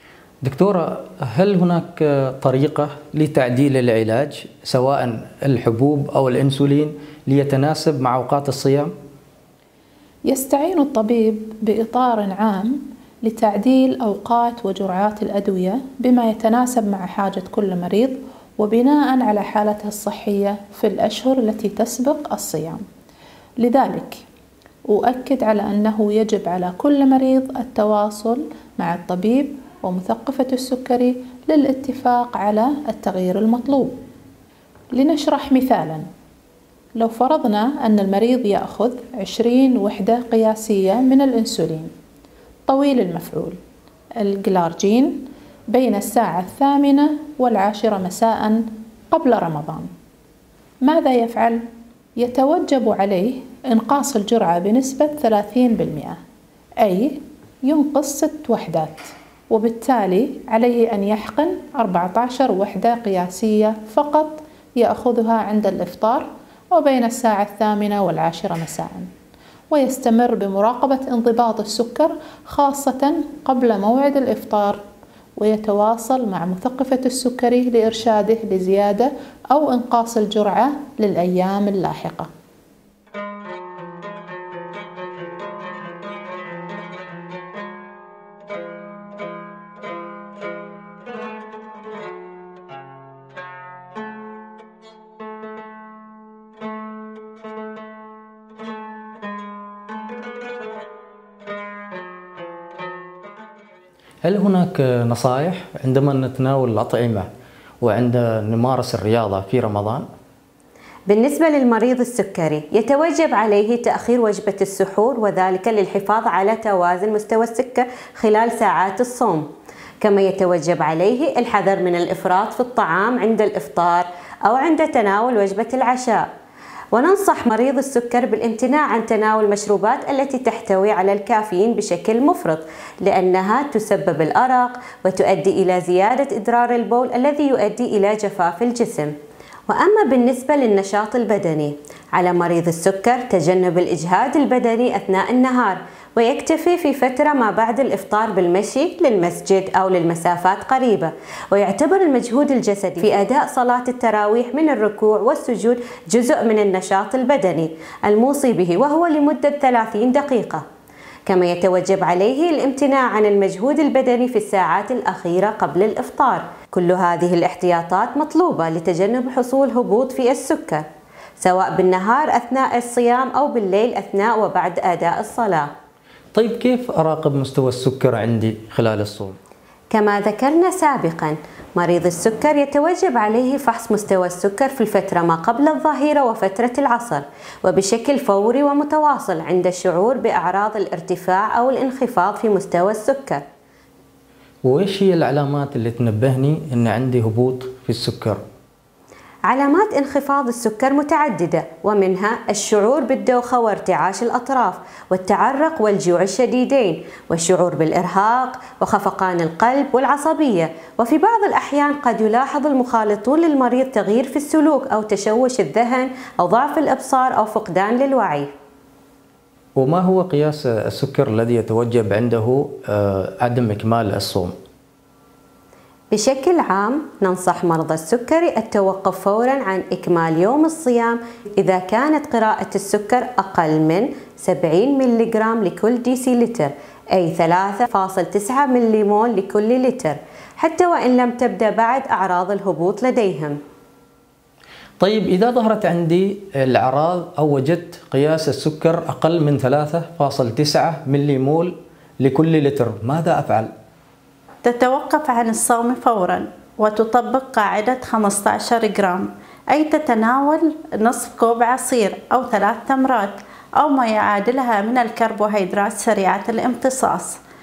دكتورة هل هناك طريقة لتعديل العلاج سواء الحبوب أو الأنسولين ليتناسب مع أوقات الصيام؟ يستعين الطبيب بإطار عام لتعديل أوقات وجرعات الأدوية بما يتناسب مع حاجة كل مريض وبناء على حالته الصحية في الأشهر التي تسبق الصيام لذلك أؤكد على أنه يجب على كل مريض التواصل مع الطبيب ومثقفة السكري للاتفاق على التغيير المطلوب لنشرح مثالا لو فرضنا أن المريض يأخذ عشرين وحدة قياسية من الأنسولين طويل المفعول الجلارجين بين الساعة الثامنة والعاشرة مساء قبل رمضان ماذا يفعل؟ يتوجب عليه إنقاص الجرعة بنسبة 30% أي ينقص ست وحدات وبالتالي عليه أن يحقن 14 وحدة قياسية فقط يأخذها عند الإفطار وبين الساعة الثامنة والعاشرة مساء ويستمر بمراقبة انضباط السكر خاصة قبل موعد الإفطار ويتواصل مع مثقفة السكري لإرشاده لزيادة أو إنقاص الجرعة للأيام اللاحقة. هل هناك نصائح عندما نتناول الأطعمة وعند نمارس الرياضة في رمضان؟ بالنسبة للمريض السكري يتوجب عليه تأخير وجبة السحور وذلك للحفاظ على توازن مستوى السكر خلال ساعات الصوم كما يتوجب عليه الحذر من الإفراط في الطعام عند الإفطار أو عند تناول وجبة العشاء وننصح مريض السكر بالامتناع عن تناول المشروبات التي تحتوي على الكافيين بشكل مفرط لأنها تسبب الأرق وتؤدي إلى زيادة إدرار البول الذي يؤدي إلى جفاف الجسم. وأما بالنسبة للنشاط البدني على مريض السكر تجنب الإجهاد البدني أثناء النهار ويكتفي في فترة ما بعد الإفطار بالمشي للمسجد أو للمسافات قريبة. ويعتبر المجهود الجسدي في أداء صلاة التراويح من الركوع والسجود جزء من النشاط البدني الموصي به وهو لمدة 30 دقيقة. كما يتوجب عليه الامتناع عن المجهود البدني في الساعات الأخيرة قبل الإفطار. كل هذه الاحتياطات مطلوبة لتجنب حصول هبوط في السكر سواء بالنهار أثناء الصيام أو بالليل أثناء وبعد أداء الصلاة. طيب كيف أراقب مستوى السكر عندي خلال الصوم؟ كما ذكرنا سابقا مريض السكر يتوجب عليه فحص مستوى السكر في الفترة ما قبل الظهيرة وفترة العصر وبشكل فوري ومتواصل عند الشعور بأعراض الارتفاع أو الانخفاض في مستوى السكر وإيش هي العلامات اللي تنبهني أن عندي هبوط في السكر؟ علامات انخفاض السكر متعددة ومنها الشعور بالدوخة وارتعاش الأطراف والتعرق والجوع الشديدين والشعور بالإرهاق وخفقان القلب والعصبية وفي بعض الأحيان قد يلاحظ المخالطون للمريض تغيير في السلوك أو تشوش الذهن أو ضعف الإبصار أو فقدان للوعي وما هو قياس السكر الذي يتوجب عنده آه، عدم إكمال الصوم؟ بشكل عام ننصح مرضى السكري التوقف فورا عن إكمال يوم الصيام إذا كانت قراءة السكر أقل من 70 ملغ لكل ديسيلتر أي 3.9 مليمول لكل لتر حتى وإن لم تبدأ بعد أعراض الهبوط لديهم طيب إذا ظهرت عندي الأعراض أو وجدت قياس السكر أقل من 3.9 مليمول لكل لتر ماذا أفعل؟ تتوقف عن الصوم فورا وتطبق قاعدة 15 جرام أي تتناول نصف كوب عصير أو ثلاث تمرات أو ما يعادلها من الكربوهيدرات سريعة الامتصاص